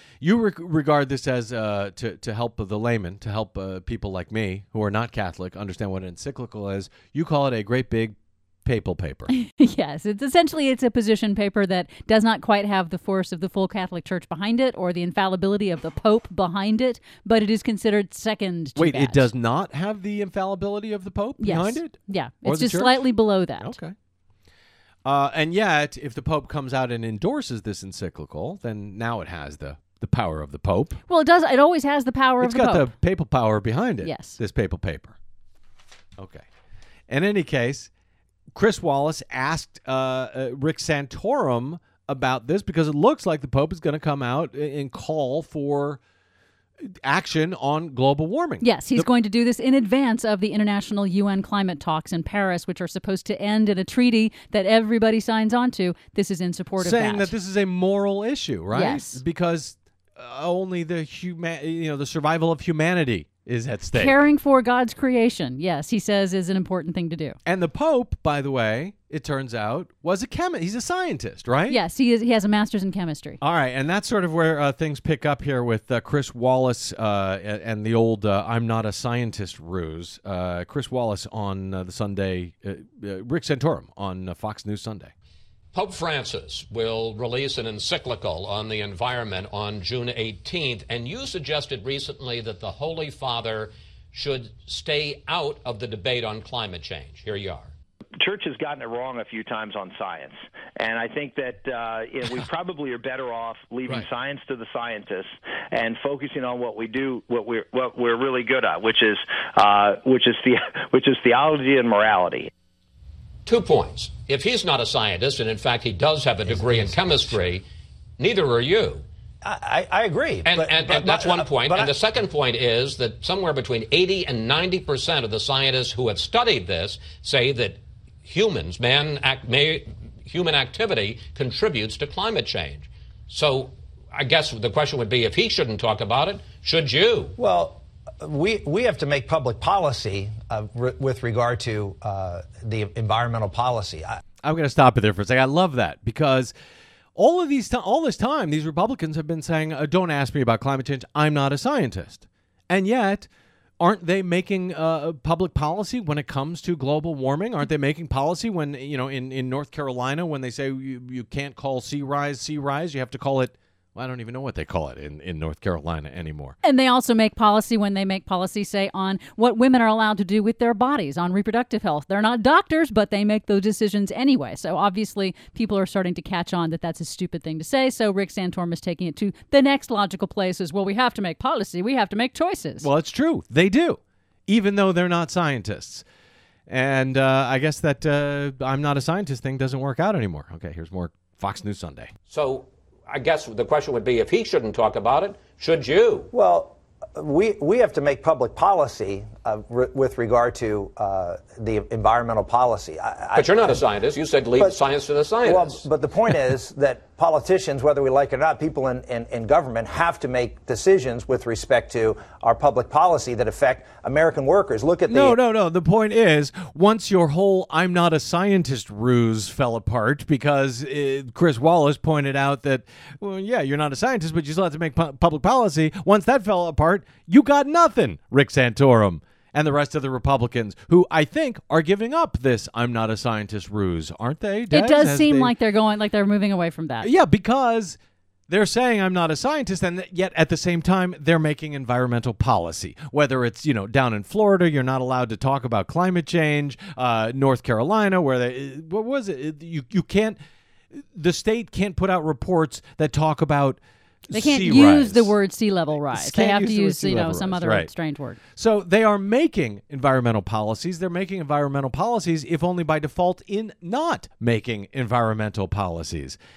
You reg- regard this as uh, to, to help the layman, to help uh, people like me who are not Catholic understand what an encyclical is. You call it a great big papal paper. yes, it's essentially it's a position paper that does not quite have the force of the full Catholic Church behind it or the infallibility of the Pope behind it, but it is considered second. To Wait, that. it does not have the infallibility of the Pope yes. behind it? Yeah, Or it's just church? slightly below that. Okay. Uh, and yet, if the Pope comes out and endorses this encyclical, then now it has the, the power of the Pope. Well, it does. It always has the power It's of the got Pope. the papal power behind it. Yes. This papal paper. Okay. In any case, Chris Wallace asked uh, uh, Rick Santorum about this because it looks like the Pope is going to come out and call for action on global warming. Yes, he's The- going to do this in advance of the international UN climate talks in Paris, which are supposed to end in a treaty that everybody signs on to. This is in support of saying of that this is a moral issue, right? Yes. Because only the human, you know, the survival of humanity is at stake. Caring for God's creation, yes, he says is an important thing to do. and the Pope, by the way, it turns out, was a chemist. He's a scientist, right? Yes, he is. He has a master's in chemistry. All right, and that's sort of where uh, things pick up here with uh, Chris Wallace uh, and, the old uh, "I'm not a scientist" ruse. Uh, Chris Wallace on uh, the Sunday, uh, uh, Rick Santorum on uh, Fox News Sunday. Pope Francis will release an encyclical on the environment on June 18th, and you suggested recently that the Holy Father should stay out of the debate on climate change. Here you are. church has gotten it wrong a few times on science, and I think that uh, you know, we probably are better off leaving Right. science to the scientists and focusing on what we do, what we're what we're really good at, which is uh, which is the which is theology and morality. Two points. If he's not a scientist, and in fact he does have a degree in chemistry, neither are you. I, I agree. And, but, and, but- and that's but- one uh, point. but and I- the second point is that somewhere between 80 and 90 percent of the scientists who have studied this say that humans, man, act, may, human activity contributes to climate change. So I guess the question would be if he shouldn't talk about it, should you? Well, we we have to make public policy uh, re- with regard to uh, the environmental policy. I, I'm going to stop it there for a second. I love that because all of these, ti- all this time, these Republicans have been saying, uh, "Don't ask me about climate change. I'm not a scientist," and yet. Aren't they making uh, public policy when it comes to global warming? Aren't they making policy when you know in, in North Carolina when they say you, you can't call sea rise sea rise, you have to call it. Well, I don't even know what they call it in, in North Carolina anymore. And they also make policy when they make policy, say, on what women are allowed to do with their bodies, on reproductive health. They're not doctors, but they make those decisions anyway. So obviously, people are starting to catch on that that's a stupid thing to say. So Rick Santorum is taking it to the next logical place is, well, we have to make policy, we have to make choices. Well, it's true. They do, even though they're not scientists. And uh, I guess that uh, I'm not a scientist thing doesn't work out anymore. Okay, here's more Fox News Sunday. So I guess the question would be if he shouldn't talk about it, should you? well, we we have to make public policy uh, re- with regard to uh, the environmental policy. I, But you're not a scientist. You said leave But- science to the Well, but the point is that politicians, whether we like it or not, people in, in, in government have to make decisions with respect to our public policy that affect American workers. Look at the No, no, no. The point is, once your whole "I'm not a scientist" ruse fell apart because uh, Chris Wallace pointed out that, well, yeah, you're not a scientist, but you still have to make pu- public policy. Once that fell apart, you got nothing, Rick Santorum. And the rest of the Republicans, who I think are giving up this "I'm not a scientist" ruse, aren't they? Des? it does Has seem they- like they're going, like they're moving away from that. Yeah, because they're saying I'm not a scientist, and yet at the same time they're making environmental policy. Whether it's you know down in Florida, you're not allowed to talk about climate change. Uh, North Carolina, where they what was it? You you can't the state can't put out reports that talk about They can't use rise. the word sea level rise. They have use to the use, you know, some rise, other right. strange word. So they are making environmental policies. They're making environmental policies, if only by default, in not making environmental policies.